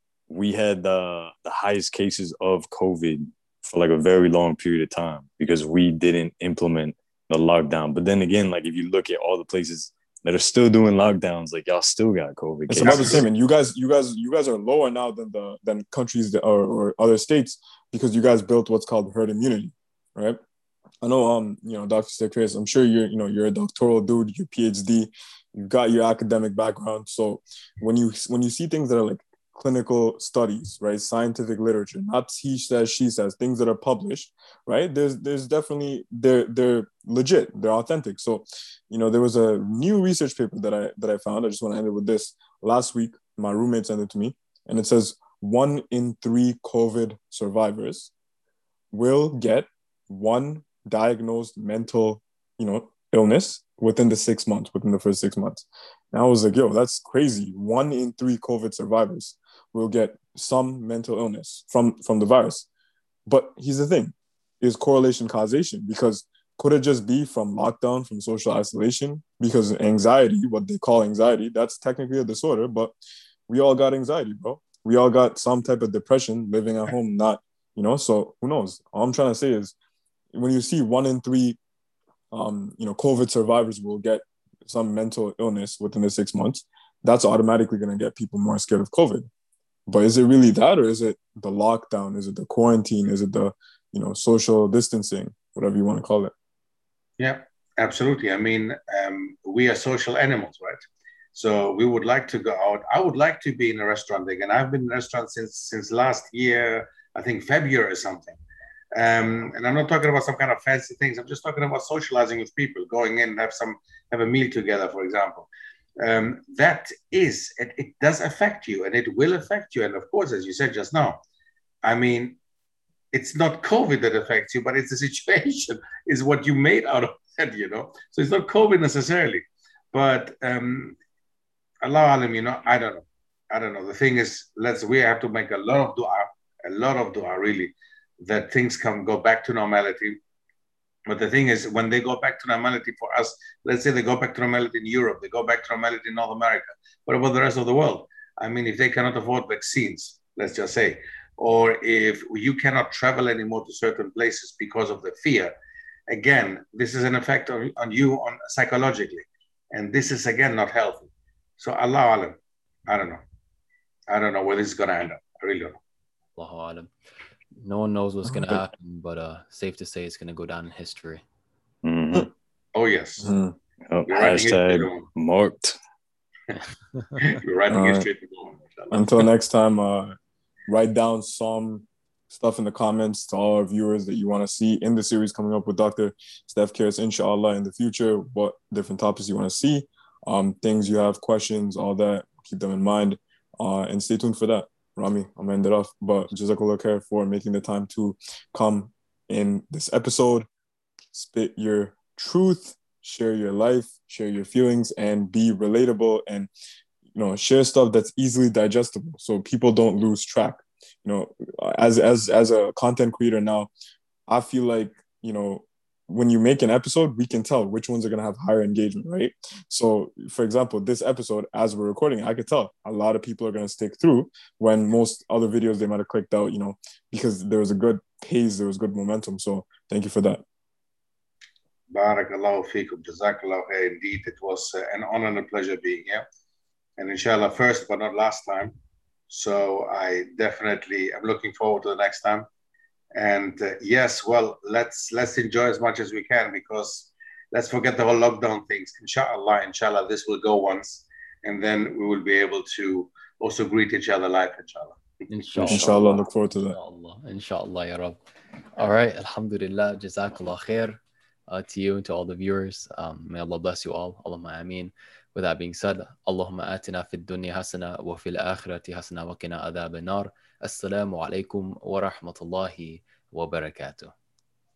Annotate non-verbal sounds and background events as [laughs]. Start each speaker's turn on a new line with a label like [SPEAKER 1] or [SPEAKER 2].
[SPEAKER 1] we had the the highest cases of COVID for like a very long period of time because we didn't implement the lockdown. But then again, like if you look at all the places that are still doing lockdowns, like y'all still got COVID.
[SPEAKER 2] It's
[SPEAKER 1] cases.
[SPEAKER 2] about the same, and you guys, you guys, you guys are lower now than the than countries that or, or other states because you guys built what's called herd immunity, right? I know, um, you know, Dr. Chris, I'm sure you're, you know, you're a doctoral dude, your PhD, you've got your academic background. So when you when you see things that are like clinical studies, right, scientific literature, not he says, she says, things that are published, right? There's there's definitely they're they're legit, they're authentic. So, you know, there was a new research paper that I that I found. I just want to end it with this. Last week, my roommate sent it to me, and it says one in three COVID survivors will get one diagnosed mental, you know, illness within the six months, within the first six months. And I was like, yo, that's crazy. One in three COVID survivors will get some mental illness from from the virus. But here's the thing: is correlation causation because could it just be from lockdown, from social isolation? Because anxiety, what they call anxiety, that's technically a disorder, but we all got anxiety, bro. We all got some type of depression living at home, not, you know, so who knows? All I'm trying to say is when you see one in three, um, you know, COVID survivors will get some mental illness within the six months, that's automatically going to get people more scared of COVID. But is it really that, or is it the lockdown? Is it the quarantine? Is it the, you know, social distancing, whatever you want to call it?
[SPEAKER 3] Yeah, absolutely. I mean, um, we are social animals, right? So we would like to go out. I would like to be in a restaurant again. I've been in a restaurant since since last year, I think February or something. Um, and I'm not talking about some kind of fancy things. I'm just talking about socializing with people, going in, and have some, have a meal together, for example. Um, that is, it, it does affect you, and it will affect you. And of course, as you said just now, I mean, it's not COVID that affects you, but it's the [laughs] situation, is what you made out of that, you know. So it's not COVID necessarily, but um, Allah alam, you know, I don't know, I don't know. The thing is, let's we have to make a lot of dua, a lot of dua, really, that things can go back to normality. But the thing is, when they go back to normality for us, let's say they go back to normality in Europe, they go back to normality in North America. What about the rest of the world? I mean, if they cannot afford vaccines, let's just say, or if you cannot travel anymore to certain places because of the fear, again, this is an effect on, on you on psychologically. And this is again not healthy. So Allah alam, I don't know. I don't know where this is gonna end up. I really don't know.
[SPEAKER 4] Alam. No one knows what's gonna happen, but uh, safe to say it's gonna go down in history.
[SPEAKER 1] Mhm. [laughs]
[SPEAKER 3] Oh yes.
[SPEAKER 2] Mhm.
[SPEAKER 1] Oh,
[SPEAKER 3] You're writing history at
[SPEAKER 1] hashtag marked. [laughs]
[SPEAKER 3] You're writing
[SPEAKER 2] All right.
[SPEAKER 3] history at the moment. inshallah.
[SPEAKER 2] Until [laughs] next time, uh, write down some stuff in the comments to all our viewers that you want to see in the series coming up with Dr. Stef Keris, inshallah, in the future, what different topics you want to see, um, things you have, questions, all that, keep them in mind, uh, and stay tuned for that. Rami, I'm gonna end it off, but Jazakallah khair for making the time to come in this episode, spit your truth, share your life, share your feelings, and be relatable and you know share stuff that's easily digestible so people don't lose track. You know as as as a content creator now i feel like you know when you make an episode, we can tell which ones are going to have higher engagement, right? So, for example, this episode, as we're recording, I could tell a lot of people are going to stick through when most other videos they might have clicked out, you know, because there was a good pace, there was good momentum. So, thank you for that.
[SPEAKER 3] Barakallahu feekum, jazakallah. Indeed, it was uh, an honor and a pleasure being here. And inshallah, first but not last time. So I definitely am looking forward to the next time. And uh, yes, well, let's let's enjoy as much as we can because let's forget the whole lockdown things. Inshallah, inshallah, this will go once, and then we will be able to also greet each other live. Inshallah.
[SPEAKER 2] Inshallah. Inshallah. Look forward to that.
[SPEAKER 4] Inshallah. Inshallah, ya Rab. All right. Alhamdulillah. Jazakallah khair. Uh, to you and to all the viewers. Um, may Allah bless you all. Allahumma ameen. With that being said, Allahumma atina fid dunya hasana wa fil akhirati hasana wa qina adhab nar. Assalamu alaikum wa rahmatullahi wa barakatuh.